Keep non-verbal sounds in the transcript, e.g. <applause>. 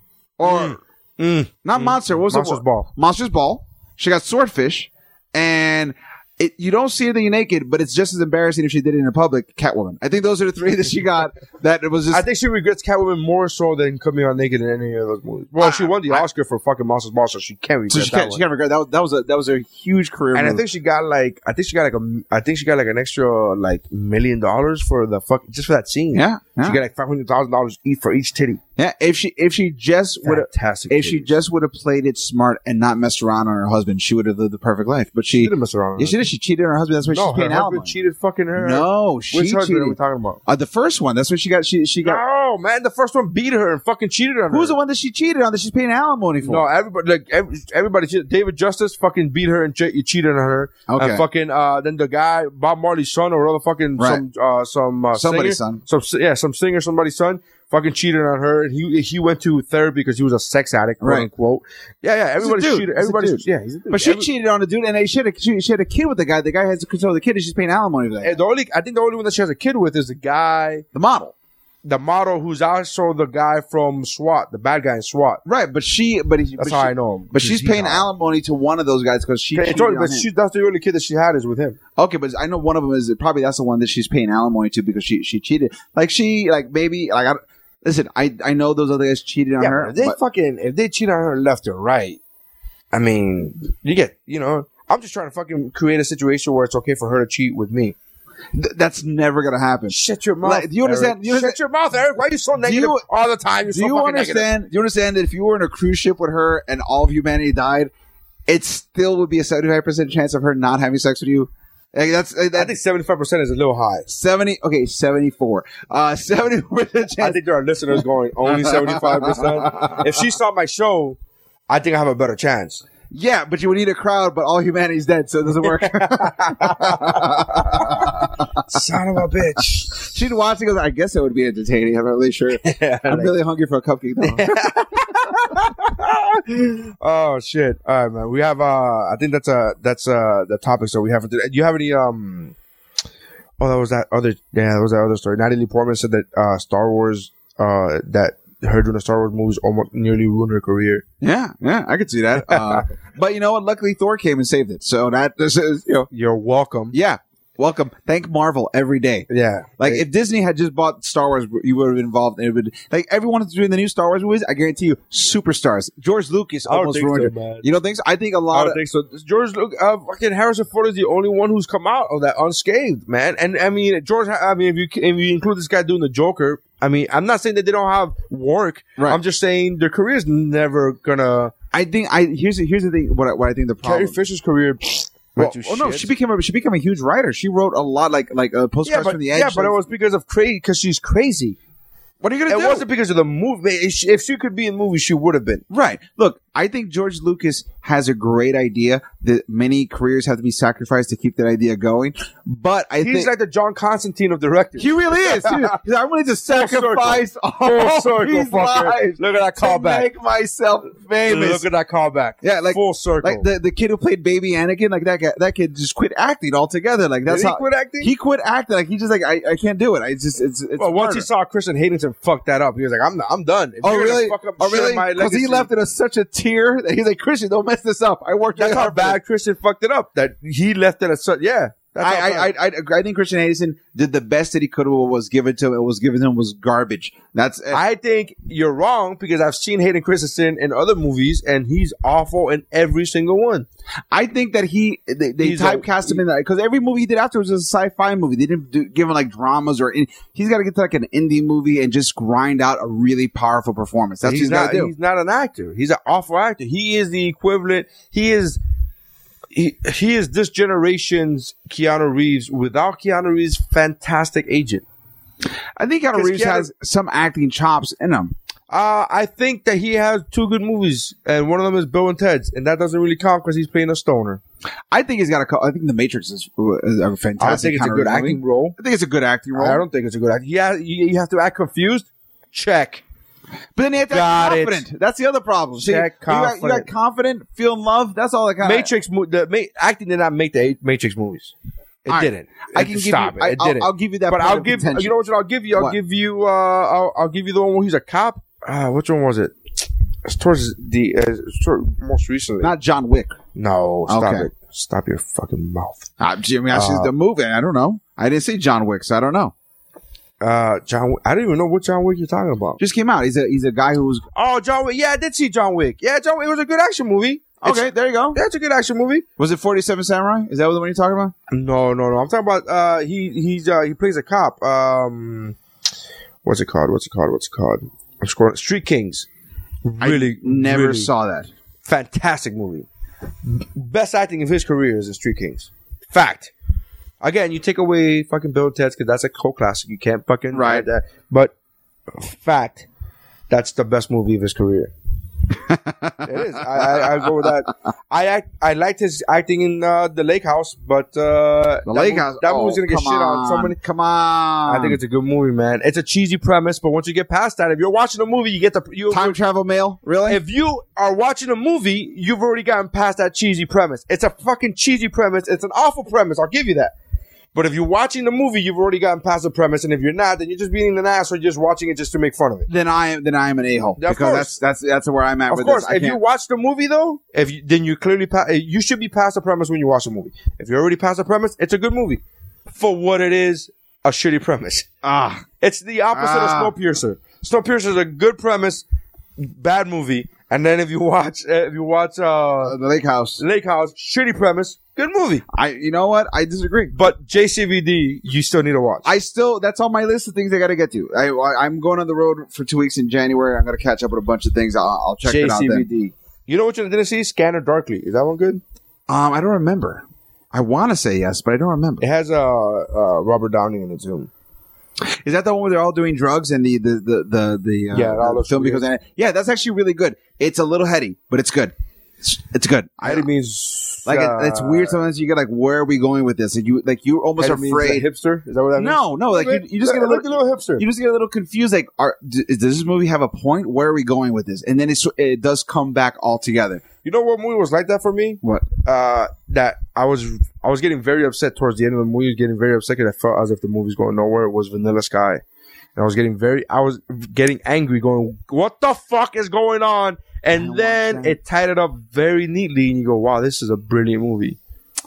or Mm. not Monster. What was Monster's the Ball. Monster's Ball. She got Swordfish, and it, you don't see anything naked, but it's just as embarrassing if she did it in a public. Catwoman. I think those are the three that she got. That it was just. I think she regrets Catwoman more so than coming out naked in any of those movies. Well, she won the Oscar for fucking Monsters Ball, so she can't regret Ah, so she that can't, one. she can't regret that. was- That was a that was a huge career. and I move. think she got like I think she got like a I think she got like an extra like million dollars for the fuck just for that scene. yeah, she yeah, got like five hundred thousand dollars each for each titty. yeah. If she if she just would have Fantastic. If she just would have played it smart and not messed around on her husband, she would have lived the perfect life. But she, didn't mess around. yeah, she did. She cheated on her husband. That's why no, she's her paying husband alimony. cheated fucking her. No, she which husband cheated. are we talking about? Uh, the first one. That's what she got. She she got. No, man, the first one beat her and fucking cheated on her. Who's the one that she cheated on that she's paying alimony for? No, everybody, like ev- everybody, cheated. David Justice fucking beat her and che- cheated on her. Okay. And fucking uh, then the guy Bob Marley's son or other fucking Right. some uh, some uh, Somebody's singer- Some si- yeah, some singer, somebody's son. Fucking cheated on her, and he he went to therapy because he was a sex addict, quote Right. unquote. Yeah, yeah. He's a Everybody's dude. cheated. He's a Everybody's dude. yeah. He's a dude. but she Every- cheated on a dude, and they- she had a she, she had a kid with the guy. The guy has control of the kid, and she's paying alimony for that. and the only I think the only one that she has a kid with is the guy, the model, the model who's also the guy from SWAT, the bad guy in SWAT. right? But she, but he, That's but how she, I know him. But she's He's paying hot. alimony to one of those guys because she. It's cheated only- on but him. she, that's the only kid that she had is with him. Okay, but I know one of them is probably that's the one that she's paying alimony to because she she cheated. Like she like maybe like I don't- listen. I I know those other guys cheated on Yeah, her. but if they Uh-huh. but- fucking if they cheat on her left or right, I mean, you get you know. I'm just trying to fucking create a situation where it's okay for her to cheat with me. Th- that's never gonna happen. Shut your mouth. Like, do you understand- Eric. do you understand- Shut your mouth, Eric. Why are you so negative you- all the time? You're Do so you fucking understand? negative. Do you understand that if you were in a cruise ship with her and all of humanity died, it still would be a seventy five percent chance of her not having sex with you. Like that's like, I that think 75 percent is a little high. seventy. Okay, seventy four. Uh, <laughs> seventy percent I chance. think there are listeners going only 75 <laughs> percent. If she saw my show, I think I have a better chance. Yeah, but you would need a crowd, but all humanity's dead, so it <laughs> doesn't work. Son of a bitch. She'd watch it. and Goes, I guess it would be entertaining. I'm not <laughs> really sure. I'm really hungry for a cupcake. Though. Oh shit! All right, man. We have. uh I think that's uh that's uh the topic. So we have. Do you have any? Um. Oh, that was that other. Yeah, that was that other story. Natalie Portman said that uh Star Wars. Uh, that her doing the Star Wars movies almost nearly ruined her career. <laughs> yeah, yeah, I could see that. <laughs> Uh, but you know what? Luckily, Thor came and saved it. So that this is you know, You're welcome. yeah. Welcome. Thank Marvel every day. Yeah. Like if Disney had just bought Star Wars, you would have been involved. It would like everyone that's doing the new Star Wars movies. I guarantee you, superstars. George Lucas I don't almost think so, ruined man. it. You don't think so? I think a I lot. don't Of, think so. George, look, uh, fucking Harrison Ford is the only one who's come out of that unscathed, man. And I mean, George, I mean, if you if you include this guy doing the Joker, I mean, I'm not saying that they don't have work. Right. I'm just saying their career is never gonna. I think I here's the- here's the thing. What I, what I think the problem. Carrie Fisher's career. Well, oh no, she became a she became a huge writer. She wrote a lot, like like uh, yeah, postcards but from the edge. yeah, but it like- was because of crazy because she's crazy. what are you It gonna do? wasn't because of the movie. If she, if she could be in movies, she would have been. Right. Look, I think George Lucas has a great idea that many careers have to be sacrificed to keep that idea going. But I He's think like the John Constantine of directors. <laughs> he really <laughs> is. dude. He's like, I'm willing to sacrifice all Full circle, these fucker. lives Look at that to callback. make myself famous. Look at that callback. Yeah, like- full circle. Like the, the kid who played baby Anakin, like that guy, that kid just quit acting altogether. Like that's Did he how quit acting? He quit acting. Like he just like I, I can't do it. I just it's it's Well, once he murder. saw Christian Haydenson fuck that up, he was like, "I'm I'm done." If Oh you're gonna really? fuck up Oh shit on really? my Because he legacy- left it as such a tear that he's like, Christian, don't mess this up. I worked. <laughs> That's really how hard for this." bad Christian fucked it up. That he left it as such. Yeah, that's how I, I, bad. I, I, I think Christian Anderson did the best that he could with what was given to him. What was given to him was garbage. That's it. I think you're wrong because I've seen Hayden Christensen in other movies, and he's awful in every single one. I think that he they, they He's a- typecast him in that because every movie he did afterwards was a sci-fi movie. They didn't do, give him like dramas or in, he's got to get to like an indie movie and just grind out a really powerful performance. That's what he's, he's got not. to do. He's not an actor. He's an awful actor. He is the equivalent. He is. He, he is this generation's Keanu Reeves without Keanu Reeves' fantastic agent. I think Keanu 'Cause Reeves Keanu- has some acting chops in him. Uh, I think that he has two good movies, and one of them is Bill and Ted's, and that doesn't really count because he's playing a stoner. I think he's got a. co- I think The Matrix is, is a fantastic. I don't think it's a Keanu good Reeves acting movie. role. I think it's a good acting role. I don't think it's a good acting. Yeah, you, you have to act confused. Check. But then you have to Got act it. confident. That's the other problem. See, Check you, got, you confident. got confident, feel in love. That's all that kind of Matrix mo- the ma- acting did not make the eight Matrix movies. It All right. didn't. I It- can give stop you. it. I, It didn't. I'll, I'll give you that. but point I'll of give contention. you know what I'll give you. I'll What? give you. Uh, I'll, I'll give you the one where he's a cop. Uh, which one was it? It's towards the uh, it's toward- most recently. Not John Wick. no, stop Okay. it. Stop your fucking mouth. Uh, Jimmy, that's just the movie. I don't know. I didn't see John Wick, so I don't know. Uh, John. I don't even know what John Wick you're talking about. Just came out. He's a he's a guy who was Oh, John Wick. Yeah, I did see John Wick. Yeah, John Wick it was a good action movie. okay. It's- there you go. yeah, it's a good action movie. Was it Forty Seven Samurai? Is that what the one you're talking about? No, no, no. I'm talking about uh he he's uh he plays a cop. Um what's it called? What's it called? What's it called? I'm scrolling Street Kings. Really Never really saw that. fantastic movie. Best acting of his career is in Street Kings. Fact. Again, you take away fucking Bill and Ted's because that's a cult classic. You can't fucking Right. add that. But fact, that's the best movie of his <laughs> career. it is. I, I, I go with that. I act, I liked his acting in uh, the Lake House, but uh, The that Lake movie- House. That oh, movie's gonna get come shit on. So many. Come on. I think it's a good movie, man. It's a cheesy premise, but once you get past that, if you're watching a movie, you get the you time travel mail. Really? if you are watching a movie, you've already gotten past that cheesy premise. It's a fucking cheesy premise. It's an awful premise. I'll give you that. But if you're watching the movie, you've already gotten past the premise, and if you're not, then you're just being an ass or just watching it just to make fun of it. Then I am then I am an a hole Yeah, of because that's course. that's that's where I'm at. Of with course, this. I if you can't- watch the movie though, if you, then you clearly pa- uh, you should be past the premise when you watch the movie. If you're already past the premise, it's a good movie for what it is, a shitty premise. ah It's the opposite Ah. of Snowpiercer. Snowpiercer is a good premise, bad movie, and then if you watch uh, if you watch uh, the lake house, Lake House, shitty premise, good movie. I you know what I disagree. But JCVD, you still need to watch. I still that's on my list of things I got to get to. I, I am going on the road for two weeks in January. I'm going to catch up with a bunch of things. I'll, I'll check it out then. JCVD. You know what you didn't see? Scanner Darkly. Is that one good? Um, I don't remember. I want to say yes, but I don't remember. It has uh, uh Robert Downey in it too. Is that the one where they're all doing drugs and the the the the, the uh, Yeah, it all the looks film weird. because yeah, that's actually really good. It's a little heady, but it's good. It's, it's good. I It means like it, it's weird. uh, Sometimes you get like, where are we going with this? And you like you're almost That uh, means afraid. that hipster? Is that what that means? No, no, like you, you just get a look little a little hipster. you just get a little confused. Like, are, d- does this movie have a point? Where are we going with this? And then it's, it does come back all together. You know what movie was like that for me? What? Uh, that I was I was getting very upset towards the end of the movie. I was getting very upset because I felt as if the movie's going nowhere. It was Vanilla Sky, and I was getting very I was getting angry, going, "What the fuck is going on?" And then it tied it up very neatly, and you go, "Wow, this is a brilliant movie."